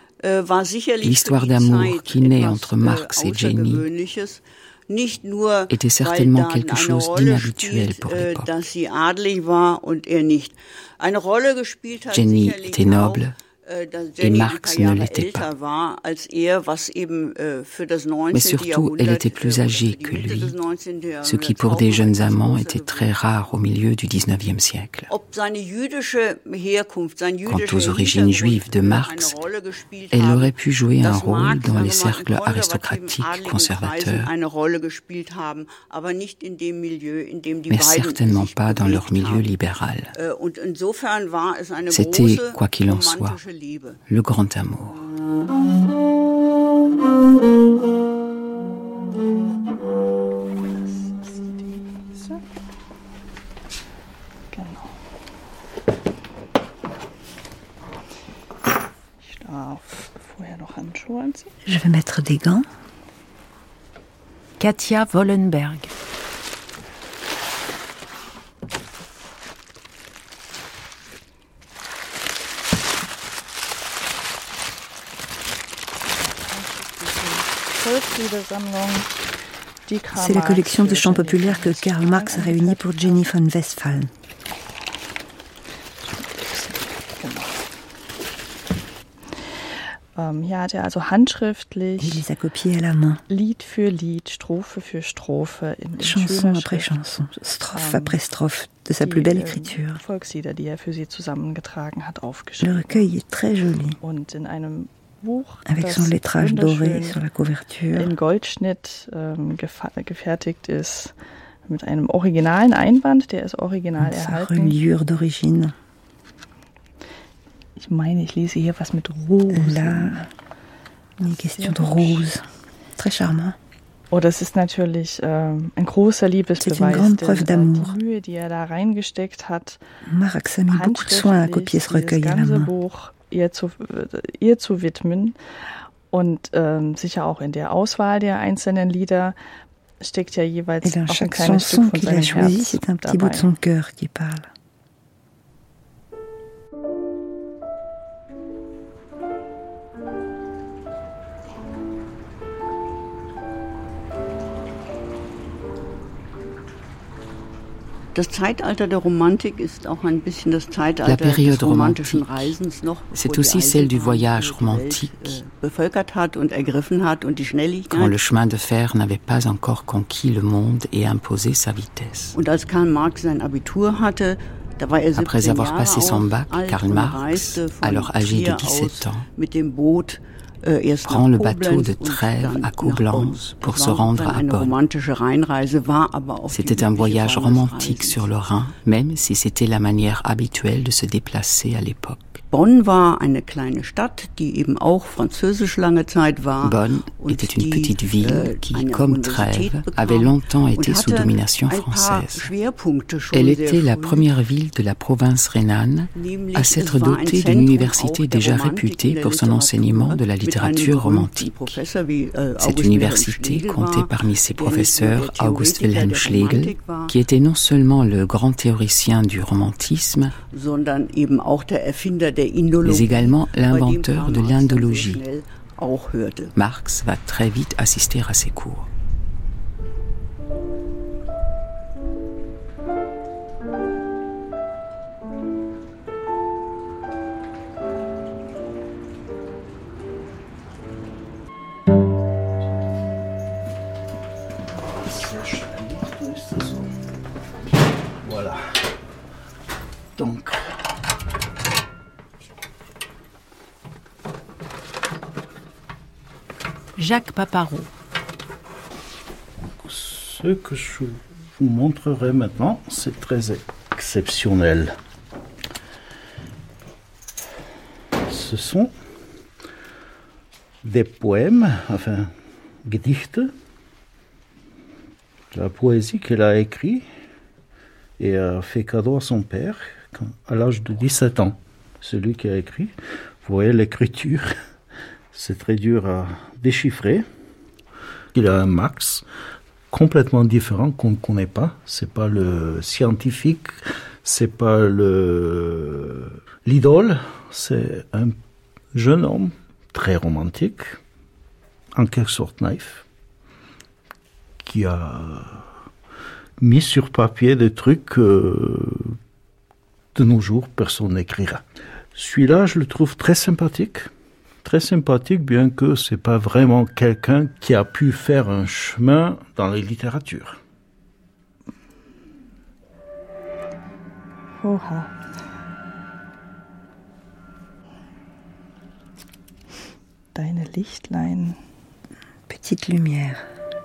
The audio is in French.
äh, war sicherlich L'histoire d'amour qui naît entre Marx et Jenny était certainement quelque chose d'inhabituel pour l'époque. Jenny était noble, äh, et Marx ne l'était pas. Äh, Mais surtout, elle était plus âgée que lui, ce qui pour des jeunes amants était très rare au milieu du XIXe siècle. Quant aux origines juives de Marx, elle aurait pu jouer un rôle dans les cercles aristocratiques conservateurs, mais certainement pas dans leur milieu libéral. Äh, C'était, quoi qu'il en soit, le grand amour. Je vais mettre des gants. Katia Wollenberg. C'est la collection de chants populaires que Karl Marx a réunie pour Jenny von Westphalen. Ähm, hier hat er also handschriftlich Il les a copiés à la main. Lied für Lied, Strophe für Strophe, in, chanson après chanson, strophe après strophe, de sa plus belle ähm, écriture. Volkslieder, die er für sie zusammengetragen hat, aufgeschrieben. Le recueil est très joli. Und in einem Buch, avec son lettrage doré sur la couverture. In Goldschnitt ähm, gefertigt ist, mit einem originalen Einband, der ist original erhalten. Reliure d'origine. Ich meine, ich lese hier was mit Rosen. Là, une question de rose. Très charmant. Oh, das ist natürlich ähm, ein großer Liebesbeweis. Une grande Die Mühe, die er da reingesteckt hat. Marx a mis beaucoup de soin à copier ce recueil à la main. Buch ihr zu, ihr zu widmen. Und ähm, sicher auch in der Auswahl der einzelnen Lieder steckt ja jeweils auch ein kleines Stück von seinem Herz dabei. Das Zeitalter der Romantik ist auch ein bisschen das Zeitalter des romantischen Reisens noch, c'est aussi celle du voyage romantique, äh, bevölkert hat und ergriffen hat und die Schnelligkeit. Quand le chemin de fer n'avait pas encore conquis le monde et imposé sa vitesse. Und als Karl Marx sein Abitur hatte, da war er Après avoir passé son bac, Karl Marx, alors âgé de 17 ans, mit dem Boot prend le bateau de Trèves à Coblence pour se rendre à Bonn. C'était un voyage romantique sur le Rhin, même si c'était la manière habituelle de se déplacer à l'époque. Bonn war eine kleine Stadt, die eben auch französisch lange Zeit war. Bonn était une petite ville äh, qui, comme Trèves, avait longtemps été sous domination française. Elle était la première ville de la province rhénane à s'être dotée d'une université déjà réputée pour son enseignement de la littérature romantique. Äh, Cette université comptait parmi ses professeurs August Wilhelm Schlegel, qui était non seulement le grand théoricien du romantisme, mais également l'inventeur de l'indologie. Marx va très vite assister à ses cours. Voilà. Donc, Jacques Paparot. Ce que je vous montrerai maintenant, c'est très exceptionnel. Ce sont des poèmes, enfin, Gedichte, la poésie qu'elle a écrit et a fait cadeau à son père à l'âge de 17 ans. Celui qui a écrit, vous voyez l'écriture, c'est très dur à déchiffrer. Il a un max complètement différent qu'on ne connaît pas. C'est pas le scientifique, c'est pas le l'idole, c'est un jeune homme très romantique, en quelque sorte naïf, qui a mis sur papier des trucs que de nos jours personne n'écrira. Celui-là, je le trouve très sympathique très sympathique, bien que c'est pas vraiment quelqu'un qui a pu faire un chemin dans les littératures. Oha. Deine Lichtlein. Petite lumière.